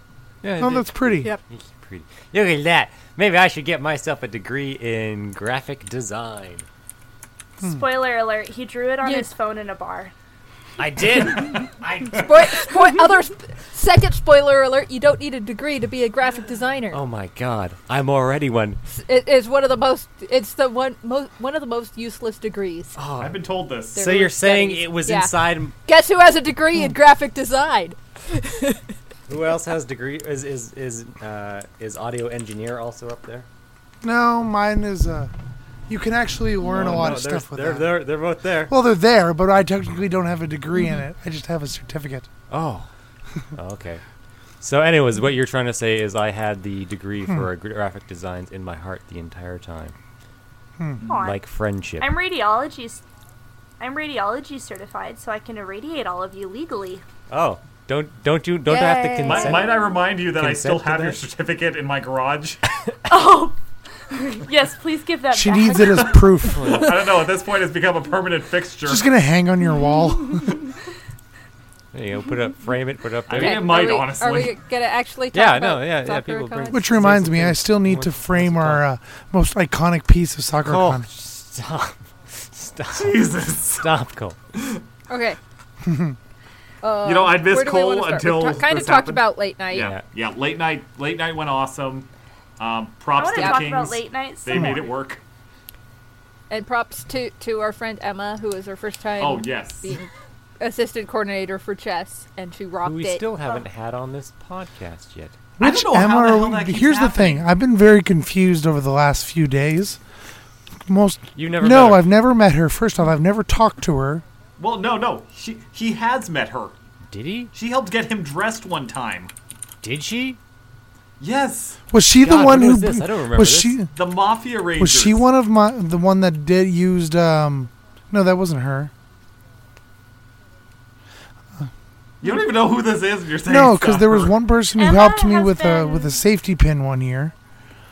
Yeah, Oh, that's pretty. Yep. It's pretty. Look at that. Maybe I should get myself a degree in graphic design. Hmm. Spoiler alert, he drew it on Yeah. his phone in a bar. I did. I. Spoil, spoil, other sp- second spoiler alert: you don't need a degree to be a graphic designer. Oh my god. I'm already one. It is one of the most. It's the one most one of the most useless degrees. Oh, I've been told this. There so you're were saying studies. it was Yeah. Hmm. inside. m- Guess who has a degree in graphic design? Who else has degree? Is is is uh, is audio engineer also up there? No, mine is uh You can actually learn No, a lot no, of they're- stuff with they're, that. They're they're both there. Well, they're there, but I technically don't have a degree in it. I just have a certificate. Oh. Oh, okay. So, anyways, what you're trying to say is I had the degree Hmm. for graphic designs in my heart the entire time, Hmm. Come on. like friendship. I'm radiology. s- I'm radiology certified, so I can irradiate all of you legally. oh, don't don't you don't I have to Yay. Mi- consent? might I remind you that I Consent still to have your that? certificate in my garage? Oh, yes, please give that She back. needs it as proof. I don't know. At this point, it's become a permanent fixture. Just gonna hang on your wall. There you go, put it up, frame it, put it up I there. mean, Okay, it might, are we, honestly. Are we gonna actually? Talk Yeah, about no, yeah, yeah, soccer people bring- comments? Which reminds me, I still need to frame our uh, most iconic piece of soccer. Oh, Cole, con. stop, stop, Jesus. stop, Cole. Okay. Uh, You know, I'd miss where do we wanna Cole start? until we kind of this talked happened. about late night. Yeah, yeah. Late night, late night went awesome. Um, I props want to to the talk Kings. about late night. some they made more. it work. And props to to our friend Emma, who was her first time Oh yes. being assistant coordinator for chess, and she rocked Who we it. still haven't had on this podcast yet. I Which don't know how Emma the are hell we- that keeps Here's happening. the thing. I've been very confused over the last few days. Most You've never no, met her. I've never met her. First off, I've never talked to her. Well, no, no. She he has met her. Did he? She helped get him dressed one time. Did she? Yes, Was she God, the one when who was this? I don't remember was this. she the Mafia Rangers. was she one of my the one that did used um no that wasn't her You don't even know who this is. And you're saying no because because there was one person who Emma helped me has with a been- with a safety pin one year